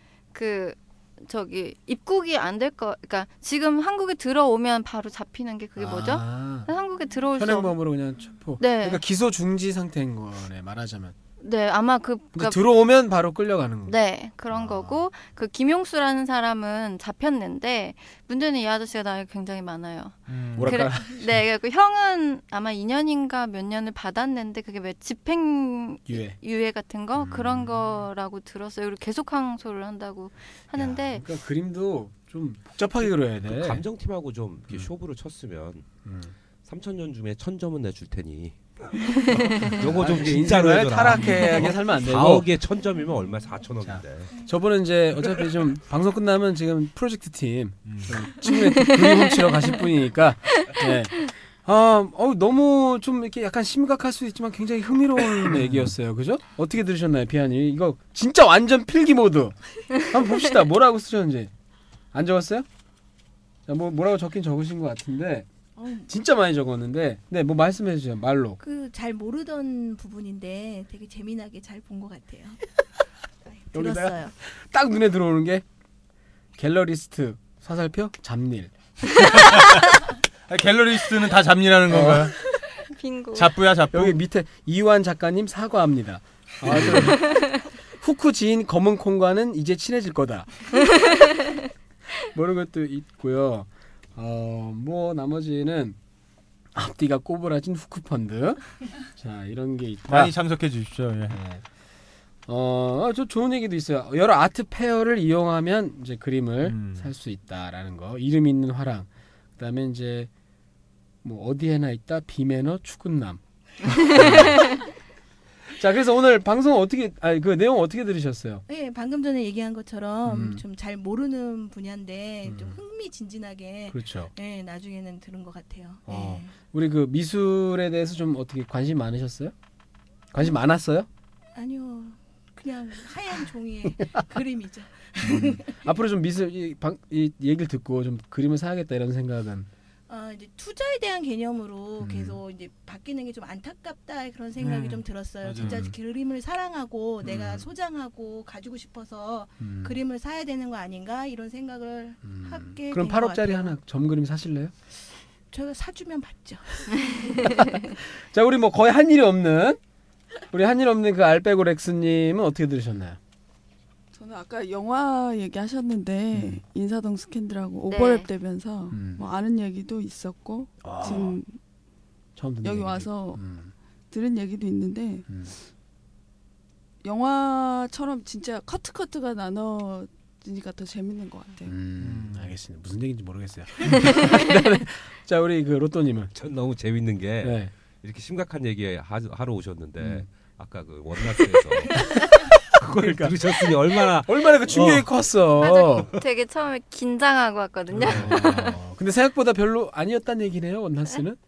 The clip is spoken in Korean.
그 저기 입국이 안 될 거, 그러니까 지금 한국에 들어오면 바로 잡히는 게 그게 뭐죠? 한국에 들어올 수 없. 아. 현행범으로 그냥 체포. 네. 그러니까 기소 중지 상태인 거네 말하자면. 네, 아마 그 근데 그러니까 들어오면 아. 바로 끌려가는 거. 네 그런 거고 그 김용수라는 사람은 잡혔는데 문제는 이 아저씨가 나이가 굉장히 많아요. 음. 뭐랄까. 그래- 네, 그 형은 아마 2년인가 몇 년을 받았는데 그게 왜 집행 유예. 유예 같은 거 음. 그런 거라고 들었어요. 그리고 계속 항소를 한다고 하는데 그러니까 그림도 좀 복잡하게 그려야 돼. 그 감정팀하고 좀 음. 이렇게 쇼부를 쳤으면 3천년 중에 천 점은 내줄 테니. 요거 좀 아니, 진짜로 뭐 인생을 해줘라. 타락하게 살면 안 되고. 4억에 천 점이면 얼마? 4천 억인데. 저분은 이제 어차피 좀 방송 끝나면 지금 프로젝트 팀 음. 좀 친구네 또 그림 훔치러 가실 분이니까 네. 아, 어, 너무 좀 이렇게 약간 심각할 수 있지만 굉장히 흥미로운 얘기였어요. 그죠? 어떻게 들으셨나요, 비아님? 이거 진짜 완전 필기 모드. 한번 봅시다. 뭐라고 쓰셨는지. 안 적었어요? 자, 뭐 뭐라고 적긴 적으신 것 같은데 진짜 많이 적었는데 네, 뭐 말씀해 주세요. 말로. 그 잘 모르던 부분인데 되게 재미나게 잘 본 것 같아요. 네, 여기다가 들었어요. 딱 눈에 들어오는 게 갤러리스트 사살표 잡일. 아, 갤러리스트는 다 잡니라는 건가요? 빙고. 잡부야 잡부. 어. 여기 밑에 이완 작가님 사과합니다. 아, 좀 후쿠 지인 검은 콩과는 이제 친해질 거다. 모르는 것도 있고요. 어, 뭐 나머지는 앞뒤가 꼬부라진 후쿠 펀드. 자 이런 게 있다. 많이 참석해 주십시오. 예. 어, 저 좋은 얘기도 있어요. 여러 아트 페어를 이용하면 이제 그림을 살 수 있다라는 거. 이름 있는 화랑. 그다음에 이제 뭐 어디에나 있다 비매너 추근남. 자, 그래서 오늘 방송 어떻게 아니 그 내용 어떻게 들으셨어요? 예, 방금 전에 얘기한 것처럼 음. 좀 잘 모르는 분야인데 좀 흥미진진하게 그렇죠. 예, 나중에는 들은 것 같아요. 어. 우리 그 미술에 대해서 좀 어떻게 관심 많으셨어요? 관심 많았어요? 아니요. 그냥 하얀 종이에 그림이죠. 앞으로 좀 미술 이, 방, 이 얘기를 듣고 좀 그림을 사야겠다 이런 생각은 아, 이제 투자에 대한 개념으로 어, 계속 이제 바뀌는 게 좀 안타깝다 그런 생각이 음. 좀 들었어요. 맞아요. 진짜 음. 그림을 사랑하고 음. 내가 소장하고 가지고 싶어서 음. 그림을 사야 되는 거 아닌가 이런 생각을 음. 하게 그럼 된것 8억짜리 같아요. 하나 점그림 사실래요? 제가 사주면 받죠. 자, 우리 뭐 거의 한 일이 없는 우리 한 일 없는 그 알베고렉스님은 어떻게 들으셨나요? 저는 아까 영화 얘기하셨는데 음. 인사동 스캔들하고 네. 오버랩 되면서 음. 뭐 아는 얘기도 있었고 아, 아, 지금 아, 처음 듣는 여기 얘기들. 와서 음. 들은 얘기도 있는데 음. 영화처럼 진짜 커트 커트가 나눠지니까 더 재밌는 것 같아요. 음, 알겠습니다. 무슨 얘기인지 모르겠어요. 자, 우리 그 로또님은 전 너무 재밌는 게 네. 이렇게 심각한 얘기 하, 하러 오셨는데 음. 아까 그 원나스에서 그걸 들으셨으니 얼마나 얼마나 그 어. 충격이 컸어. 되게 처음에 긴장하고 왔거든요. 어, 근데 생각보다 별로 아니었단 얘기네요. 원나스는